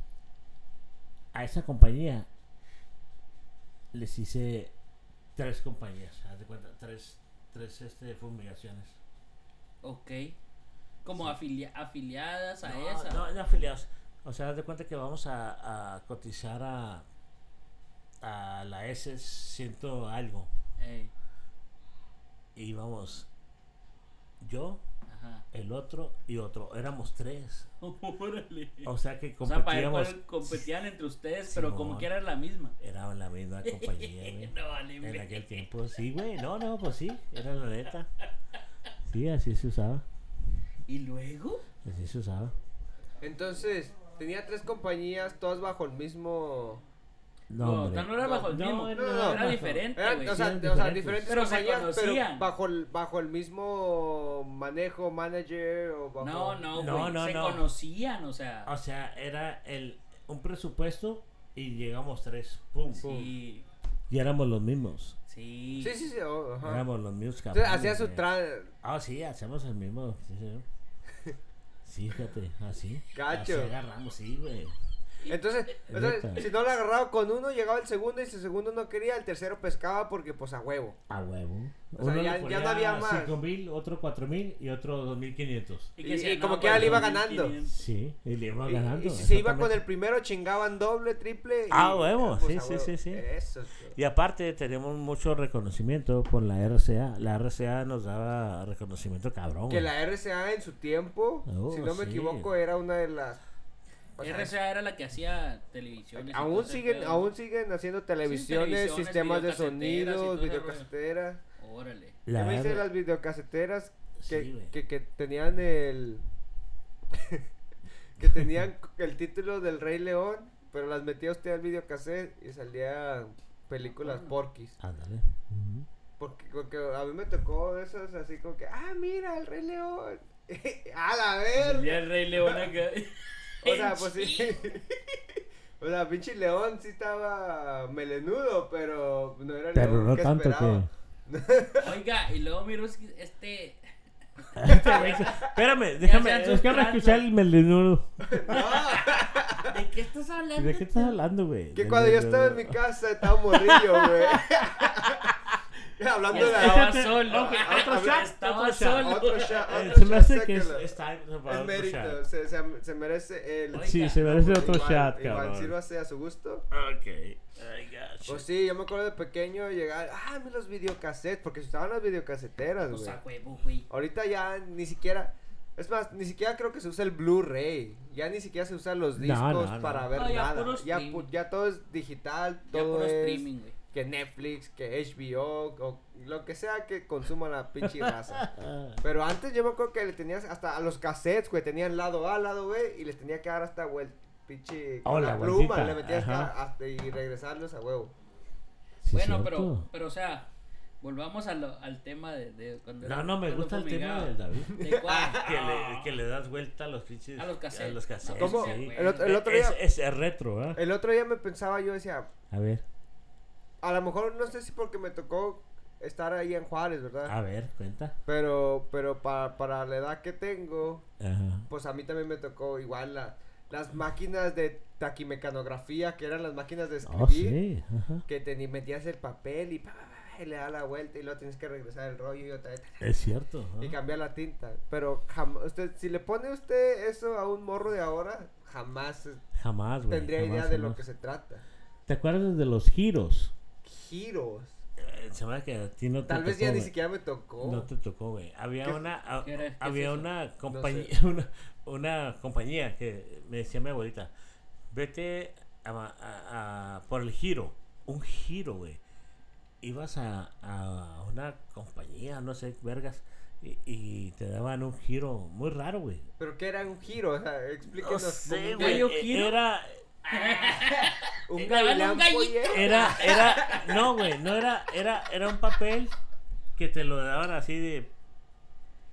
a esa compañía les hice tres compañías haz de cuenta tres tres este fumigaciones ok. Como afilia- afiliadas a no, esa. no, no afiliados o sea haz de cuenta que vamos a, a cotizar a a la S ciento algo Eh, íbamos yo, ajá. el otro y otro. Éramos tres. Órale. O sea que O sea, para ver competíamos. cuál competían entre ustedes, pero como Simón. que era la misma. Era la misma compañía, güey. no, vale, En güey. aquel tiempo, sí, güey. No, no, pues sí, era la neta. Sí, así se usaba. ¿Y luego? Así se usaba. Entonces, tenía tres compañías, todas bajo el mismo. No, No, hombre. no, no era bajo el No, mismo. no, no, era no. diferente, Eran, güey. o, sea, eran o sea, diferentes. diferentes Pero se compañías, pero conocían. bajo el, bajo el mismo manejo, manager o bajo. no, no, No, güey. no, se no. Ah, conocían, o sea. O sea, era el, un presupuesto y llegamos tres. ¡Pum! sí, Y éramos los mismos. sí. Sí, sí, sí. oh, ajá. Éramos los mismos Entonces, cabrones, hacía su güey. tra. Ah, sí, hacemos el mismo. Sí, señor. Sí, fíjate, así. Gacho. Así agarramos, sí, güey. Entonces, entonces, Neta. si no lo agarraba con uno, llegaba el segundo y si el segundo no quería, el tercero pescaba porque pues a huevo. A huevo. O sea, Uno le ya- ya no ponía había más. 5.000, otro 4.000 y otro 2.500. Y- y como pues, quiera le iba ganando. Sí, y le iba Y, ganando. y si se iba con exactamente. el primero, chingaban doble, triple. y- pues, Ah, huevo, sí, a sí, sí, sí. Eso es todo. Y aparte tenemos mucho reconocimiento por la RCA. La RCA nos daba reconocimiento cabrón. Que güey. la RCA en su tiempo, Oh, si no me sí. equivoco, era una de las... o sea, RCA era la que hacía televisión. Aún siguen, aún siguen haciendo televisiones, televisiones, sistemas de videocaseteras y sonidos, todo ese rollo. videocaseteras. Órale. La ¿Ya viste R- las videocaseteras que, Sí, güey. que, que tenían el. que tenían el título del Rey León, pero las metía usted al videocassette y salía películas porquis. Ándale. Ujú. Porque, porque a mí me tocó esas así como que, ah, mira, el Rey León. a la Y ver. el Rey León acá. O sea, pues sí. O sea, pinche León sí estaba melenudo, pero no era el Pero León no que tanto esperaba. que... Oiga, y luego mi Ruski, este. Este güey se- Espérame, déjame, sean sus déjame tratos. escuchar el melenudo. ¿De qué estás hablando? ¿De qué estás hablando, güey? Que Del cuando yo estaba en mi melenudo. casa estaba morrillo, güey. Hablando de la. Estaba Échate- solo. ok, otro shot, Estaba otro shot. solo. Otro shot, Eh, otro se me shot, hace que es, sáquenlo. es time para Es otro mérito, shot. se, se- se merece el. Oiga, Sí, se no, merece Igual- otro chat, Igual cabrón. sírvase a su gusto. Ok. Ay, gosh. Pues sí, yo me acuerdo de pequeño llegar. Ah, mira los videocassettes, porque se usaban las videocaseteras, O güey. sea, Pues, huevo, güey. Ahorita ya ni siquiera. Es más, ni siquiera creo que se usa el Blu-ray. Ya ni siquiera se usan los No, discos no, no. para ver No, ya nada. puro Ya, streaming. pu- ya todo es digital, Ya todo puro es. streaming, güey. que Netflix, que HBO, o lo que sea que consuma la pinche raza. Ah, Pero antes yo me acuerdo que le tenías hasta a los cassettes, güey, tenían lado A, lado B, y les tenía que dar hasta, güey, el pinche... Oh, la la pluma, vueltita, le metías ajá. ca- hasta y regresarlos a huevo. sí, bueno, cierto. pero, pero, o sea, volvamos a lo- al tema de, de cuando No, no, me cuando gusta el tema fumigaba. del David. ¿De cuál? Que le, que le das vuelta a los pinches. Ah. A los cassettes. cassettes, ¿Cómo? sí. güey. El, otro- el otro es, día, Eh. es, es retro, ¿ah? el otro día me pensaba, yo decía, A ver, a lo mejor, no sé si porque me tocó estar ahí en Juárez, ¿verdad? a ver, cuenta. Pero, pero para, para la edad que tengo, Ajá. pues a mí también me tocó igual la- las máquinas de taquimecanografía, que eran las máquinas de escribir. Oh, sí. Ajá. que te ni metías el papel y, pa, pa, pa, y le da la vuelta y luego tienes que regresar el rollo y otra vez ta, ta, Es cierto. y ajá. cambiar la tinta. Pero jam- usted, si le pone usted eso a un morro de ahora, jamás eh, Jamás, güey. tendría jamás, idea de lo jamás. que se trata. ¿Te acuerdas de los giros? Giros. Eh, Se me hace que a ti no te Tal vez tocó, ya ni güey. siquiera me tocó. No te tocó, güey. Había ¿Qué- una a- qué era- qué había es eso? una compañía una, una compañía que me decía mi abuelita, vete a, a- a- por el giro, un giro, güey. Ibas a, a una compañía, no sé, vergas, y, y te daban un giro muy raro, güey. Pero que era un giro, o sea, No explíquenos. sé, un, güey. gallo eh, giro? Era un Eh, gavilán un gallito. pollero. era era no, güey, no era era era un papel que te lo daban así de